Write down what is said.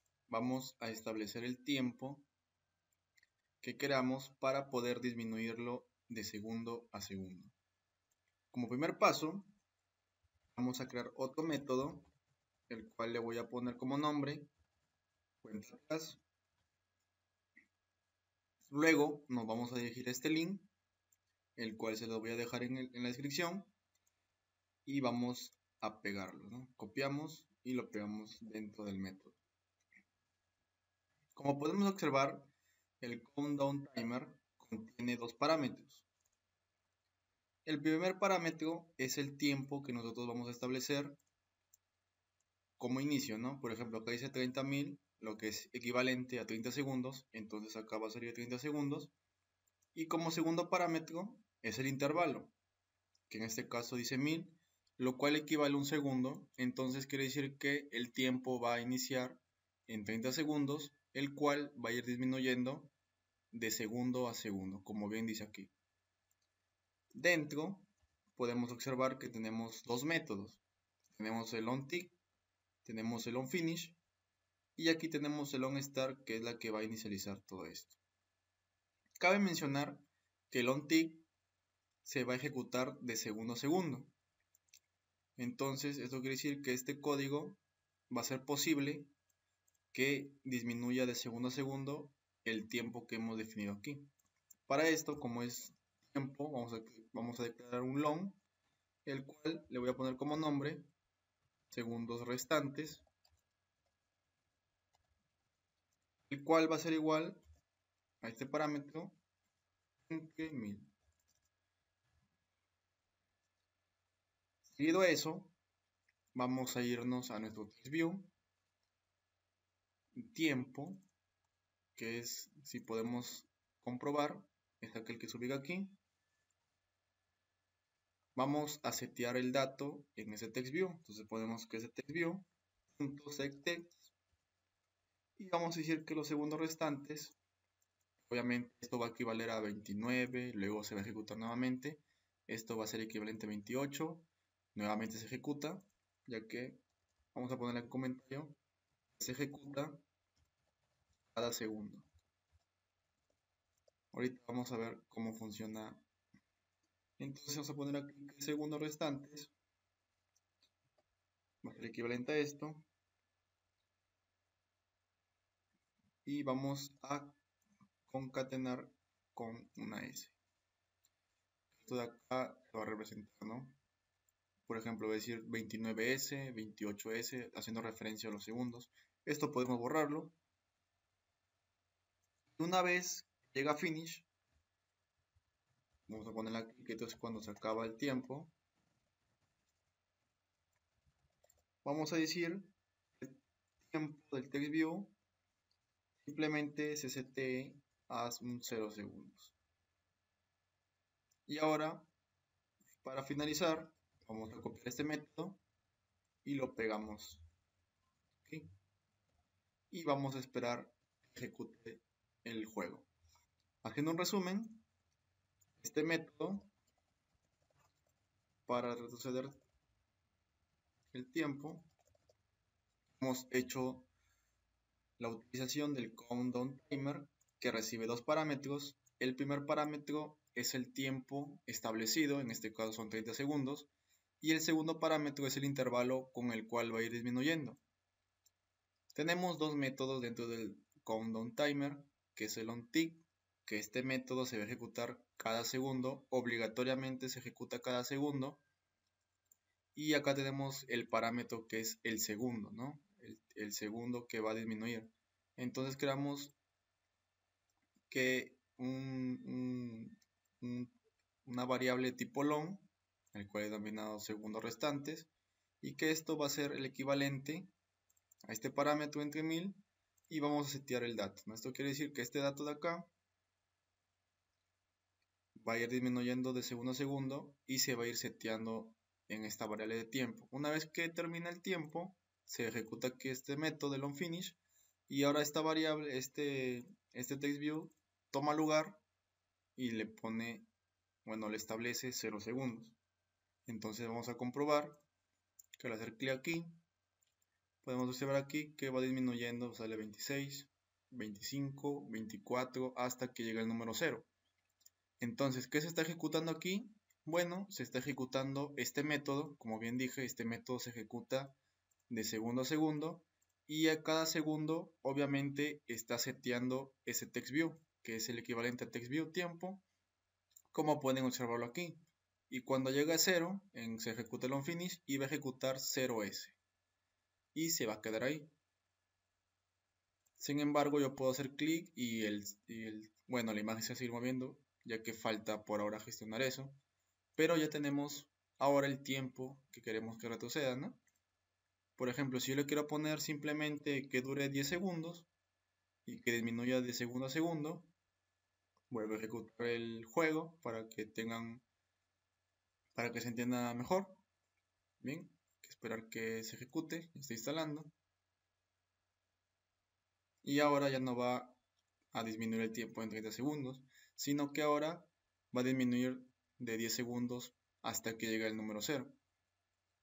vamos a establecer el tiempo que queramos para poder disminuirlo de segundo a segundo. Como primer paso, vamos a crear otro método, el cual le voy a poner como nombre cuenta atrás. Luego nos vamos a dirigir a este link, el cual se lo voy a dejar en, la descripción y vamos a pegarlo. Copiamos y lo pegamos dentro del método. Como podemos observar, el countdown timer contiene dos parámetros. El primer parámetro es el tiempo que nosotros vamos a establecer como inicio, ¿no? Por ejemplo, acá dice 30.000, lo que es equivalente a 30 segundos, entonces acá va a salir 30 segundos. Y como segundo parámetro es el intervalo, que en este caso dice 1000 lo cual equivale a un segundo, entonces quiere decir que el tiempo va a iniciar en 30 segundos, el cual va a ir disminuyendo de segundo a segundo, como bien dice aquí. Dentro podemos observar que tenemos dos métodos. Tenemos el onTick, tenemos el onFinish y aquí tenemos el onStart que es la que va a inicializar todo esto. Cabe mencionar que el onTick se va a ejecutar de segundo a segundo. Entonces, esto quiere decir que este código va a ser posible que disminuya de segundo a segundo el tiempo que hemos definido aquí. Para esto, como es tiempo, vamos a, vamos a declarar un long, el cual le voy a poner como nombre segundos restantes, el cual va a ser igual a este parámetro 20.000. Seguido eso, vamos a irnos a nuestro view tiempo, que es, si podemos comprobar, es aquel que se ubica aquí. Vamos a setear el dato en ese TextView. Entonces ponemos que ese text y vamos a decir que los segundos restantes, obviamente esto va a equivaler a 29, luego se va a ejecutar nuevamente, esto va a ser equivalente a 28, nuevamente se ejecuta, ya que vamos a ponerle en comentario, se ejecuta cada segundo. Ahorita vamos a ver cómo funciona. Entonces vamos a poner aquí segundos restantes. Va a ser equivalente a esto. Y vamos a concatenar con una S. Esto de acá se va a representar, ¿no? Por ejemplo, decir 29S, 28S, haciendo referencia a los segundos. Esto podemos borrarlo. Una vez llega a finish, vamos a poner aquí que esto es cuando se acaba el tiempo. Vamos a decir el tiempo del text view simplemente setee a un 0 segundos. Y ahora, para finalizar, Vamos a copiar este método y lo pegamos. Y vamos a esperar que ejecute el juego. Haciendo un resumen, este método para retroceder el tiempo hemos hecho la utilización del countdown timer que recibe dos parámetros. El primer parámetro es el tiempo establecido, en este caso son 30 segundos, y el segundo parámetro es el intervalo con el cual va a ir disminuyendo. Tenemos dos métodos dentro del countdown timer, que es el onTick, que este método se va a ejecutar cada segundo, obligatoriamente se ejecuta cada segundo. Y acá tenemos el parámetro que es el segundo, ¿no? El, segundo que va a disminuir. Entonces creamos que una variable tipo long el cual es denominado segundos restantes, y que esto va a ser el equivalente a este parámetro entre 1000 y vamos a setear el dato. Esto quiere decir que este dato de acá va a ir disminuyendo de segundo a segundo y se va a ir seteando en esta variable de tiempo. Una vez que termina el tiempo, se ejecuta aquí este método de onFinish y ahora esta variable, este, este TextView toma lugar y le pone, bueno, le establece 0 segundos. Entonces vamos a comprobar que al hacer clic aquí podemos observar aquí que va disminuyendo, sale 26, 25, 24, hasta que llega el número 0. Entonces, ¿qué se está ejecutando aquí? Bueno, se está ejecutando este método, como bien dije, este método se ejecuta de segundo a segundo y a cada segundo obviamente está seteando ese TextView, que es el equivalente a TextView tiempo, como pueden observarlo aquí. Y cuando llega a 0, en, se ejecuta el onFinish y va a ejecutar 0S. Y se va a quedar ahí. Sin embargo, yo puedo hacer clic y el, bueno, la imagen se va a seguir moviendo, ya que falta por ahora gestionar eso. Pero ya tenemos ahora el tiempo que queremos que retroceda, ¿no? Por ejemplo, si yo le quiero poner simplemente que dure 10 segundos y que disminuya de segundo a segundo, vuelvo a ejecutar el juego para que tengan para que se entienda mejor. Bien, que esperar que se ejecute, esté instalando. Y ahora ya no va a disminuir el tiempo en 30 segundos, sino que ahora va a disminuir de 10 segundos hasta que llegue el número 0.